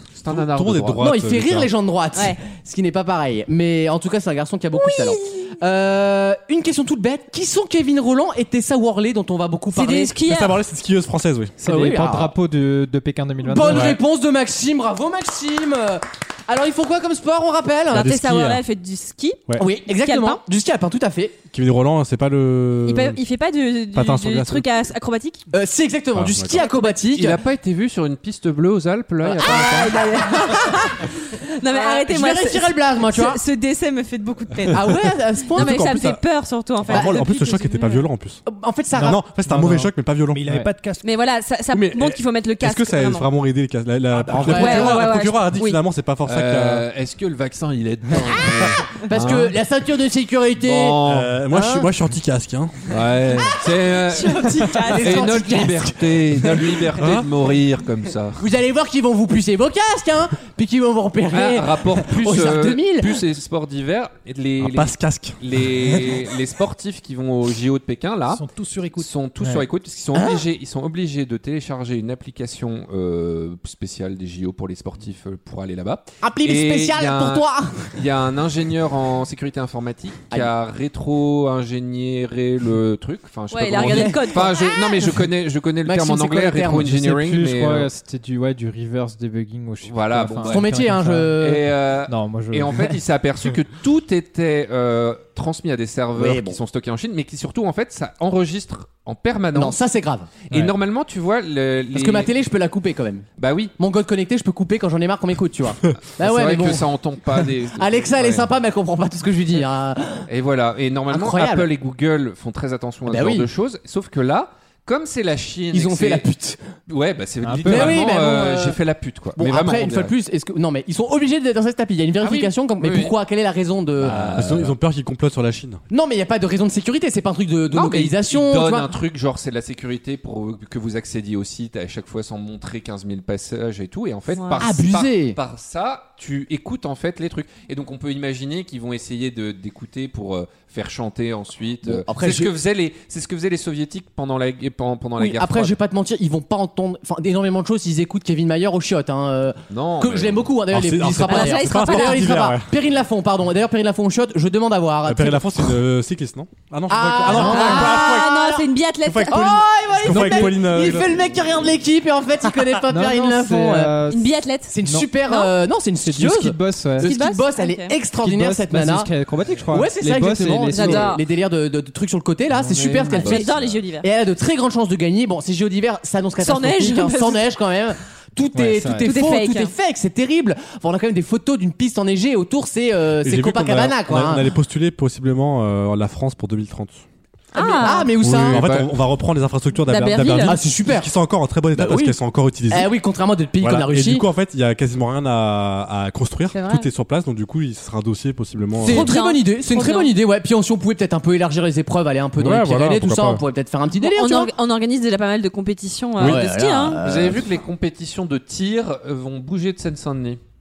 C'est un nanar Tout le monde de est droite. droit. non, il fait rire les gens de droite, Ouais. ce qui n'est pas pareil. Mais en tout cas, c'est un garçon qui a beaucoup de talent. Euh, une question toute bête qui sont Kevin Roland et Tessa Worley dont on va beaucoup c'est parler des skieurs. Savoir c'est une skieuse française, oui. C'est Ah les oui, ah. porte-drapeaux de, de Pékin 2022. Bonne réponse de Maxime, bravo Maxime. Alors, il faut quoi comme sport On rappelle. Alors, des Bah, Tessa skis, Worley, hein. elle fait du ski. Oui, exactement. alpin Du ski alpin, tout à fait. Kevin Roland, c'est pas le. Il, fait, il fait pas du, du- Patin sur du glace, truc as- acrobatique Euh, c'est exactement Ah, du ski acrobatique. Il a pas été vu sur une piste bleue aux Alpes là. il y a pas longtemps. Non, mais arrêtez-moi. Ah, Je vais ce- retirer le blaze, moi, tu vois. ce, ce décès me fait beaucoup de peine. Ah ouais, à ce point non, mais qu'en ça me plus, fait ça- peur surtout Bah, en fait. En, en depuis plus, le que choc j'ai était vu. pas violent en plus. En fait, ça Non, rappe- non, en fait, c'était un Non, mauvais non. choc, mais pas violent. Mais il avait Ouais. pas de casque. Mais voilà, ça, ça Oui, mais- montre qu'il faut mettre le Est-ce casque. que ça a vraiment. vraiment aidé les cas la, Ah, la- bah, en fait, ouais, le procureur- ouais, ouais, la ouais, procureure je- a dit que oui. finalement, c'est pas forcément Euh, Est-ce que le vaccin il est dedans Parce que la ceinture de sécurité. Bon, euh, moi, je Hein suis, moi, je suis anti-casque. Hein. ouais. C'est euh, Ah, c'est notre liberté, notre liberté de mourir comme ça. Vous allez voir qu'ils vont vous pucer vos casques, hein. Puis qu'ils vont vous repérer. Un rapport plus Aux heures euh, 2000. plus les sports d'hiver, et les, Un les- passe-casque. les, les sportifs qui vont au JO de Pékin là. Ils sont tous sur écoute. sont tous Ouais. sur écoute parce qu'ils Hein sont obligés, ils sont obligés de télécharger une application euh, spéciale des JO pour les sportifs euh, pour aller là-bas. Un playlist Et spécial y a pour un- toi. Il y a un ingénieur en sécurité informatique qui a rétro-ingénieré le truc. Enfin, je sais Ouais, pas il a comment on regardé dit. le code. Enfin, quoi. Ah je- non mais je connais, je connais le Maxime, terme en c'est quoi anglais, le terme Je sais rétro-engineering. plus, je mais, crois euh, que c'était du, ouais, du reverse debugging ou je sais plus quoi, Voilà, bon, enfin, ouais. Ton métier, hein. Je. et, euh, Non, moi je. et en fait, il s'est aperçu que tout était euh, transmis à des serveurs Oui, bon. qui sont stockés en Chine, mais qui surtout en fait, ça enregistre en Non, permanence. ça c'est grave. Et Ouais. normalement, tu vois, le, Parce les- que ma télé, je peux la couper quand même. bah oui. Mon code connecté, je peux couper quand j'en ai marre qu'on m'écoute, tu vois. C'est Bah ouais, mais vrai bon. que ça entend pas des. Alexa, elle est Ouais. sympa, mais elle comprend pas tout ce que je lui dis. hein. Et voilà. Et normalement, Incroyable. Apple et Google font très attention à Bah ce genre oui. de choses. Sauf que là, comme c'est la Chine, et Ils que ont fait c'est- la pute. Ouais, bah c'est Un peu. littéralement. Mais oui, bah bon, euh, euh, J'ai fait la pute quoi. Bon, mais vraiment, après, une on fois de dirait. Ah plus, est-ce que. Non, mais ils sont obligés d'être dans cette tapis. Il y a une vérification. comme- Mais Oui, Bah, oui. pourquoi Quelle est la raison de. ils, ont, ils ont peur qu'ils complotent sur la Chine. Non, mais il n'y a pas de raison de sécurité. C'est pas un truc de, de Non, mais ils- localisation. Ils tu donnent vois. un truc genre c'est de la sécurité pour que vous accédiez au site à chaque fois sans montrer 15 000 passages et tout. Et en fait, Ouais. par, Abusé. par, par ça, tu écoutes en fait les trucs. Et donc on peut imaginer qu'ils vont essayer de d'écouter pour euh, faire chanter ensuite. Bon, euh, après, c'est ce je- que faisaient les c'est ce que faisaient les soviétiques pendant la pendant, pendant la Oui, guerre. après, je froide. vais pas te mentir, ils vont pas entendre enfin, énormément de choses. Ils écoutent Kevin Mayer au chiottes. Hein, euh, non. que mais- je l'aime beaucoup. hein, D'ailleurs, Alors, il, c'est- il alors, sera c'est pas. pas- D'ailleurs, c'est pas un D'ailleurs, il sera sport pas. d'hiver, Perrine Lafont, pardon. D'ailleurs, Perrine Lafont au chiottes, je demande à voir. Perrine Lafont, c'est une euh, cycliste, non Ah non, je Ah, crois que- non, non, ah, je crois que- Ah, c'est une biathlète. Faut pas que Oh, Pauline- il, Faut va- il avec fait, Pauline, euh, il fait le mec qui regarde l'équipe et en fait il connaît pas Non, Perrine non, Lafont. c'est, ouais. euh, Une biathlète. C'est une non. super. Non. euh, Non, c'est une Du studieuse. ski de boss, ouais. Le Ski ski boss, boss elle Ok. est extraordinaire Boss, cette bah, c'est nana. le ski Acrobatique, je crois. Ouais, c'est Les ça boss et exactement. les sauts. J'adore. Les délires de, de- de trucs sur le côté là, c'est super ce qu'elle fait. J'adore les jeux d'hiver. Et elle a de très grandes chances de gagner. Bon, ces Jeux d'hiver s'annoncent Sans catastrophiques, neige. hein, sans neige quand même. Tout Ouais, est, c'est tout vrai. est Tout est faux, fake, tout est hein. fake, c'est terrible. Enfin, on a quand même des photos d'une piste enneigée et autour c'est euh, Et c'est j'ai vu qu'on Copacabana a- quoi. On, a- on hein. allait postuler possiblement euh, la France pour 2030. Ah, mais où ça en fait, bah- on, on va reprendre les infrastructures d'Aber- D'Aberville. d'Aberville. Ah, c'est super. Qui sont encore en très bon état Bah parce oui. qu'elles sont encore utilisées. Eh oui, contrairement à d'autres pays Voilà. comme la Et Russie. du coup, en fait, il y a quasiment rien à, à construire. C'est vrai. Tout est sur place, donc du coup, il sera un dossier possiblement. euh, C'est Trop une très bien. bonne idée, c'est une Trop très bien. bonne idée. Ouais, puis on- si on pouvait peut-être un peu élargir les épreuves, aller un peu dans Ouais, les Pyrénées, voilà, tout pourquoi ça, pas. on pourrait peut-être faire un petit délire, On, tu vois. org- on organise déjà pas mal de compétitions euh, Oui. de Ouais, ski. là, hein. euh, Vous avez vu que les compétitions de tir euh, vont bouger de Seine-Saint-Denis